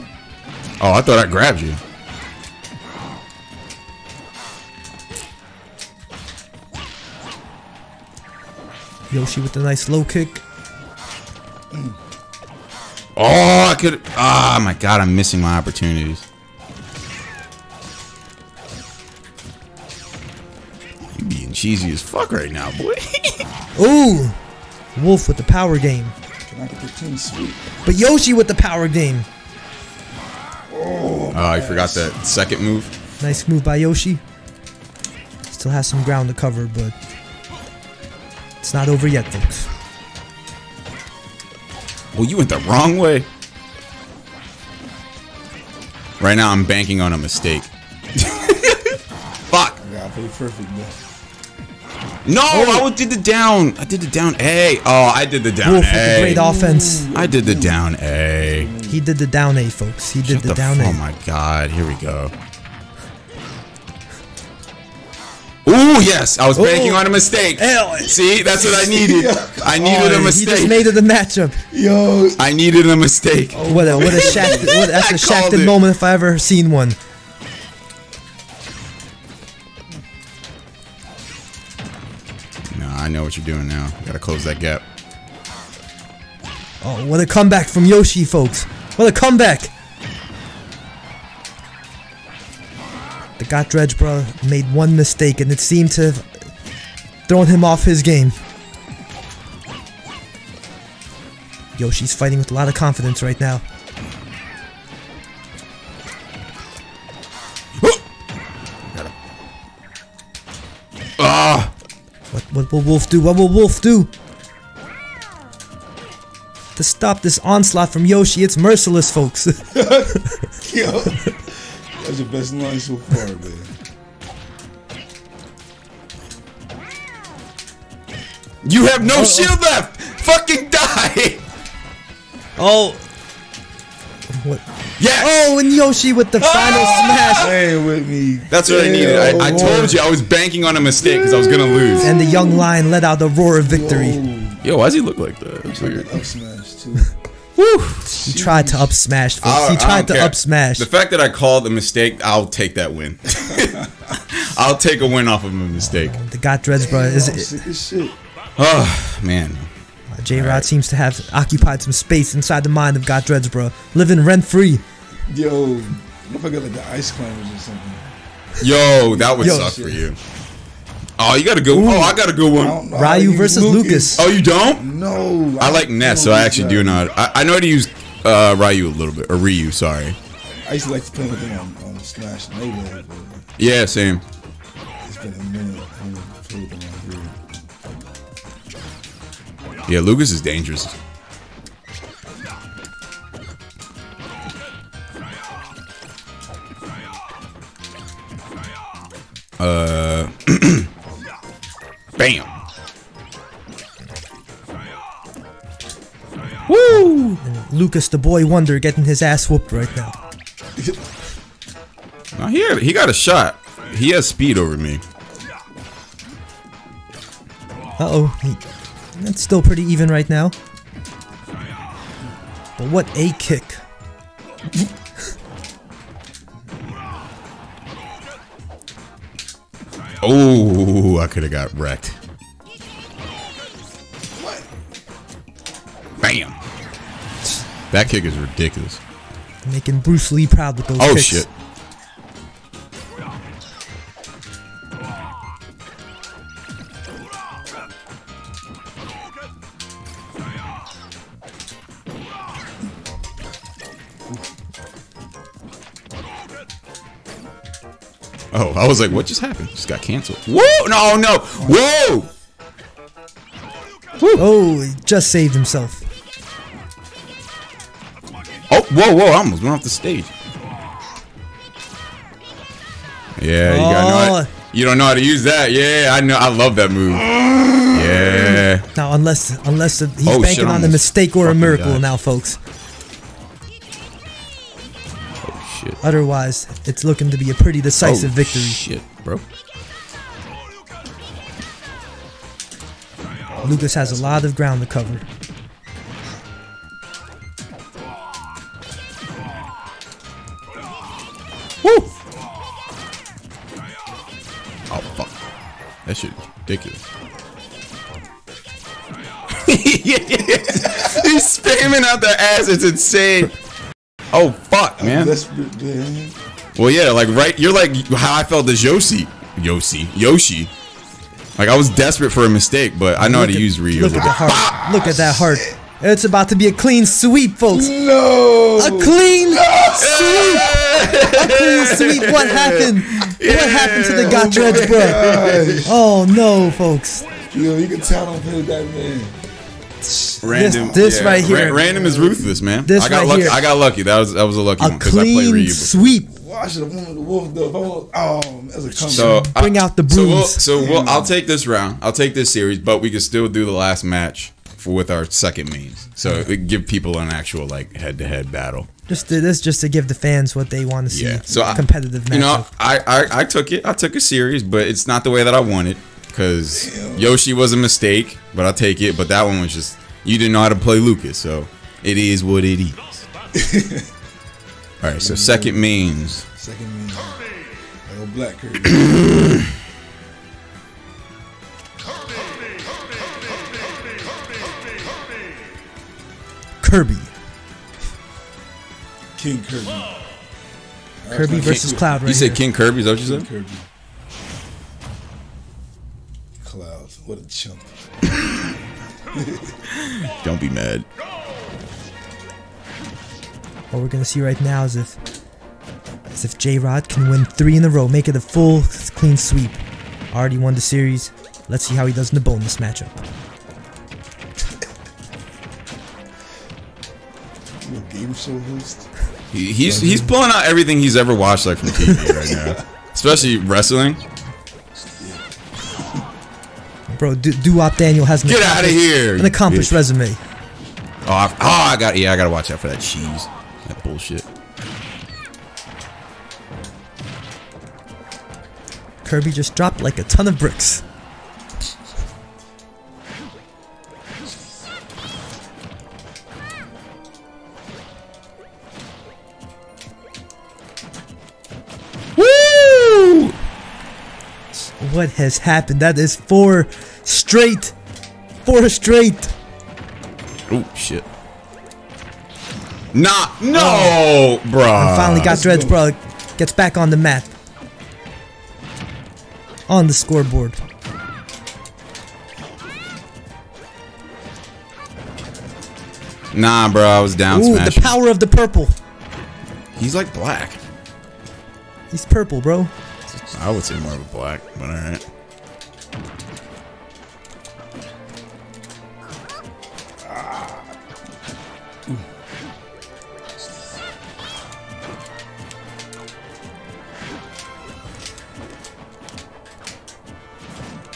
Oh, I thought I grabbed you. Yoshi with a nice low kick. Oh, I could. Ah, my God, I'm missing my opportunities. You being cheesy as fuck right now, boy. Ooh, Wolf with the power game, Can I get the team sweep? but Yoshi with the power game. Oh, I forgot that second move. Nice move by Yoshi. Still has some ground to cover, but it's not over yet, folks. Well, you went the wrong way. Right now, I'm banking on a mistake. Fuck. I gotta perfect, man. No, I did the down. I did the down A. Oh, I did the down Wolf with A. great offense. I did the down A. He did the down A, folks. He did Shut the, the down A. Oh my god, here we go. Ooh, yes, I was oh. banking on a mistake. Hell. See, that's what I needed. I needed a mistake. He just mistake. made it a matchup. Yo, I needed a mistake. Oh, What a what a Shaq, what, that's a I called Shaqtin' moment if I ever seen one. I know what you're doing now. Gotta close that gap. Oh, what a comeback from Yoshi, folks. What a comeback. The Got Dreads bro made one mistake and it seemed to have thrown him off his game. Yoshi's fighting with a lot of confidence right now. What, will Wolf do? What will Wolf do? To stop this onslaught from Yoshi, it's merciless, folks. yo. That's the best line so far, man. you have no shield left. Fucking die. oh. What? Yes! Oh, and Yoshi with the final oh! smash. Playing with me. That's what I needed. I, I told you I was banking on a mistake because I was gonna lose. And the young lion let out a roar of victory. Yo, why does he look like that? That's weird. up smash too. Woo! He tried to up smash, folks. I- He tried to care. up smash. The fact that I called a mistake, I'll take that win. I'll take a win off of a mistake. The God Dreads, bro, is I'm it, shit. Oh man. J Rod seems to have occupied some space inside the mind of God Dreads, bro, living rent free. Yo, if I got like the ice climbers or something. Yo, that would Yo. suck for you. Oh, you got a good. Oh, I got a good I one. don't know how to Ryu versus Lucas. Oh, you don't? No. I like Ness, so I actually do not. I, I know how to use uh, Ryu a little bit, or Ryu. Sorry. I used to like to play with him on, on Smash and Melee, but Yeah, same. it's been a minute. I haven't played with him on here. Yeah, Lucas is dangerous. Lucas, the boy wonder, getting his ass whooped right now. No, he had, he got a shot. He has speed over me. Uh oh, that's still pretty even right now. But what a kick! Oh, I could have got wrecked. Bam. That kick is ridiculous. Making Bruce Lee proud with those Oh kicks. shit. Oh, I was like, what just happened? Just got canceled. Whoa! No, no! Whoa! Oh, he just saved himself. Oh, whoa, whoa! I almost went off the stage. Yeah, you gotta know. Oh. you don't know how to use that. Yeah, I know. I love that move. Yeah. Now, unless unless the, he's Oh, shit, banking on a mistake or a miracle died. now, folks. Oh shit. Otherwise, it's looking to be a pretty decisive oh, victory. Shit, bro. Lucas has a lot of ground to cover. He's spamming out the ass. It's insane. Oh fuck, man. Desperate. Well, yeah, like right. You're like how I felt as Yoshi. Yoshi. Yoshi. Like I was desperate for a mistake, but I know how to at- use Ryu. Look at the heart. Look at that heart. It's about to be a clean sweep, folks. No. A clean sweep. A clean sweep. What happened? What happened to the God Dreads, oh bro? Oh no, folks. Yo, you can tell I don't play with that man. Random. This- this right here. Ra- random is ruthless, man. This I got right lucky. here. I got lucky. That was that was a lucky A one because I played clean Ryu. sweep. Well, I should have won the wolf though. If I was, oh, that's a comeback. So Bring I- out the So we'll, brooms. so we'll, I'll take this round. I'll take this series, but we can still do the last match for with our second mains. So it give people an actual like head to head battle. Just to, this, just to give the fans what they want to see. Yeah. So competitive match. You know, I, I I took it. I took a series, but it's not the way that I wanted because Yoshi was a mistake. But I'll take it. But that one was just you didn't know how to play Lucas, so it is what it is. All right. So second mains. Second man. I go black Kirby. Kirby. King Kirby. Kirby versus Cloud right You said here. King Kirby? Is that what you King? Kirby. Clouds. What a chump. Don't be mad. What we're gonna see right now is if is if J Rod can win three in a row, make it a full clean sweep. Already won the series. Let's see how he does in the bonus matchup. You a game show host? He, he's he's pulling out everything he's ever watched like from TV right now, especially wrestling bro. do Duwop Daniel has an get out of here, an accomplished bitch. resume. Oh, I, oh, I got yeah, I gotta watch out for that cheese, that bullshit. Kirby just dropped like a ton of bricks. Woo! What has happened? That is four straight. Four straight. Oh shit. Nah, no, oh. bruh. Finally got let's Dreads, go. bro. Gets back on the map. On the scoreboard. Nah, bro, I was down Ooh, smashing. the power of the purple. He's like black. He's purple, bro. I would say more of a black, but alright.